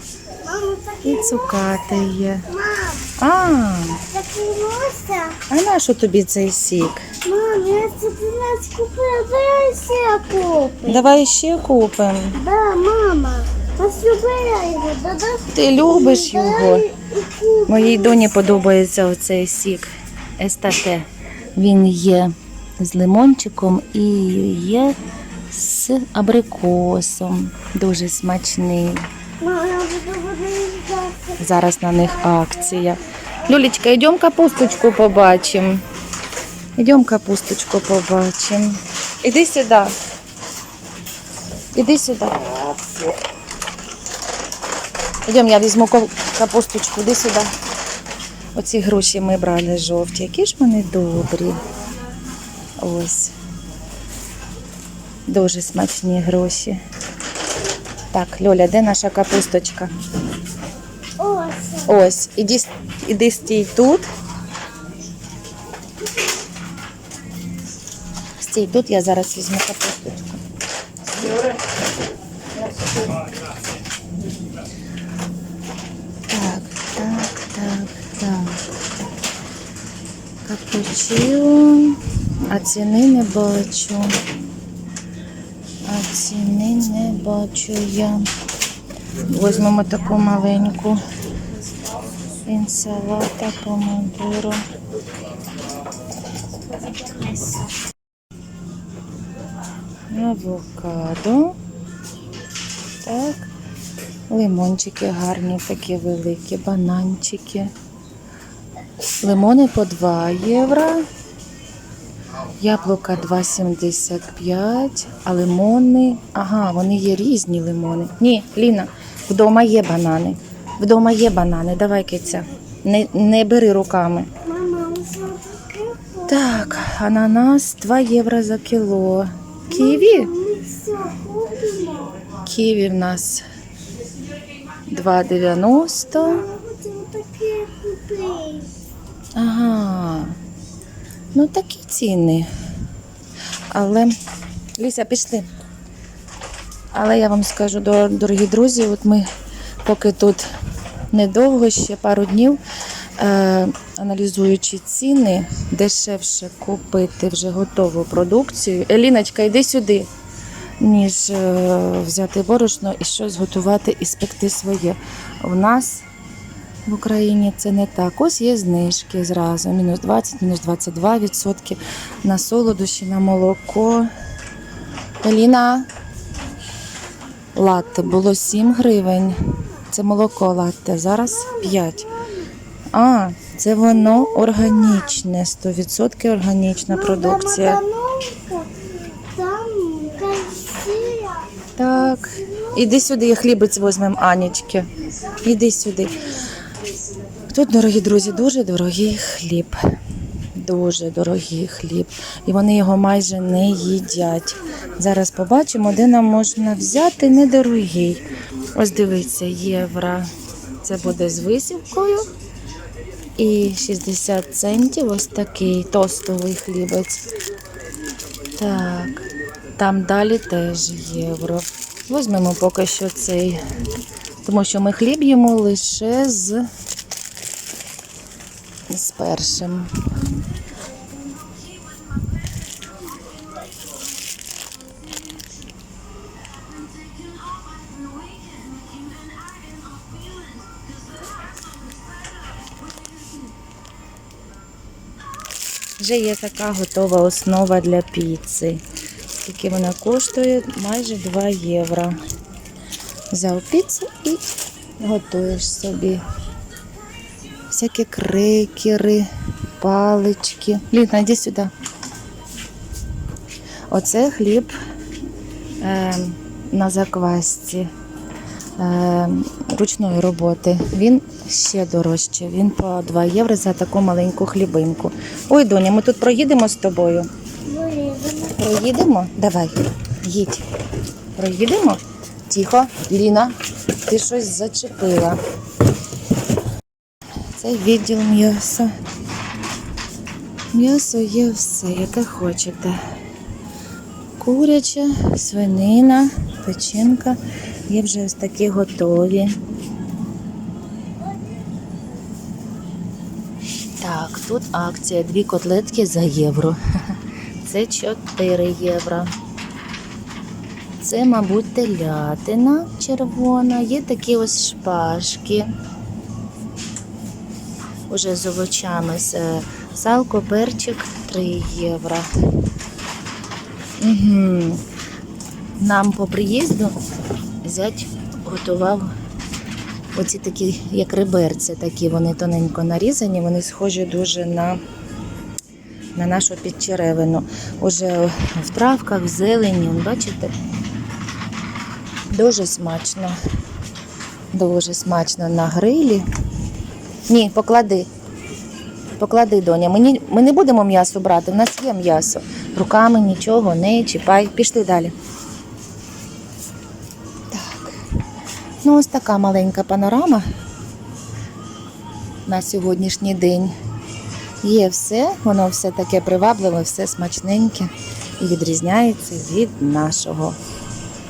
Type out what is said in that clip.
І цукати є. А, а на що тобі цей сік? Мам, я для купила, дай все купи. Давай ще купимо. Да, мама, його. Ти любиш його? Моїй доні подобається оцей сік естате. Він є з лимончиком і є з абрикосом. Дуже смачний. Зараз на них акція. Люлечка, йдемо капусточку побачимо. Йдемо капусточку побачимо. Іди сюди. Іди сюди. Йдемо, я візьму капусточку, іди сюди. Оці груші ми брали жовті. Які ж вони добрі. Ось. Дуже смачні груші. Так, Льоля, де наша капусточка? Ось. Ось, іди, іди стій тут. Стій тут, я зараз візьму капусточку. Так, так, так, так. Капучино. А ціни не бачу. Ціни не бачу я. Візьмемо таку маленьку. Інсалата, помидору. Авокадо. Так. Лимончики гарні, такі великі, бананчики. Лимони по 2 євро. Яблука 2,75, а лимони. Ага, вони є різні лимони. Ні, Ліна, вдома є банани. Вдома є банани. Давай киця. Не, не бери руками. Мама, Так, ананас 2 євро за кіло. Ківі? Ківі в нас 2,90. Мама, хотіла таке купити. Ага. Ну такі ціни. Але, Ліся, пішли. Але я вам скажу, дорогі друзі, от ми поки тут недовго, ще пару днів, е, аналізуючи ціни, дешевше купити вже готову продукцію. Еліночка, йди сюди, ніж е, взяти борошно і щось готувати і спекти своє. У нас в Україні це не так. Ось є знижки зразу. Мінус 20, мінус 22 відсотки на солодощі, на молоко. Еліна, латте було 7 гривень. Це молоко латте, зараз 5. А, це воно органічне, 100% органічна продукція. Так, іди сюди, я хлібець візьмемо Анічки. Іди сюди. Тут, дорогі друзі, дуже дорогий хліб. Дуже дорогий хліб. І вони його майже не їдять. Зараз побачимо, де нам можна взяти недорогий. Ось дивіться, євро. Це буде з висівкою. І 60 центів ось такий тостовий хлібець. Так, там далі теж євро. Візьмемо поки що цей, тому що ми хліб їмо лише з, з першим. Вже є така готова основа для піци. Скільки вона коштує? Майже 2 євро. Взяв піцу і готуєш собі. Всякі крекери, палички. Ліна, йди сюди. Оце хліб е, на заквасці е, ручної роботи. Він ще дорожче. Він по 2 євро за таку маленьку хлібинку. Ой, доня, ми тут проїдемо з тобою. Проїдемо? Давай, їдь. Проїдемо? Тихо, Ліна, ти щось зачепила. Це відділ м'яса. М'ясо є все, яке хочете. Куряче, свинина, печінка. Є вже ось такі готові. Так, тут акція. Дві котлетки за євро. Це 4 євро. Це, мабуть, телятина червона. Є такі ось шпажки. Уже з овочами. Салко, перчик 3 євро. Угу. Нам по приїзду зять готував оці такі, як реберці, такі вони тоненько нарізані, вони схожі дуже на на нашу підчеревину. Уже в травках, в зелені, бачите? Дуже смачно. Дуже смачно на грилі. Ні, поклади. Поклади, доня. Ми, ні- ми не будемо м'ясо брати, в нас є м'ясо. Руками нічого не чіпай. Пішли далі. Так. Ну, ось така маленька панорама на сьогоднішній день. Є все, воно все таке привабливе, все смачненьке і відрізняється від нашого.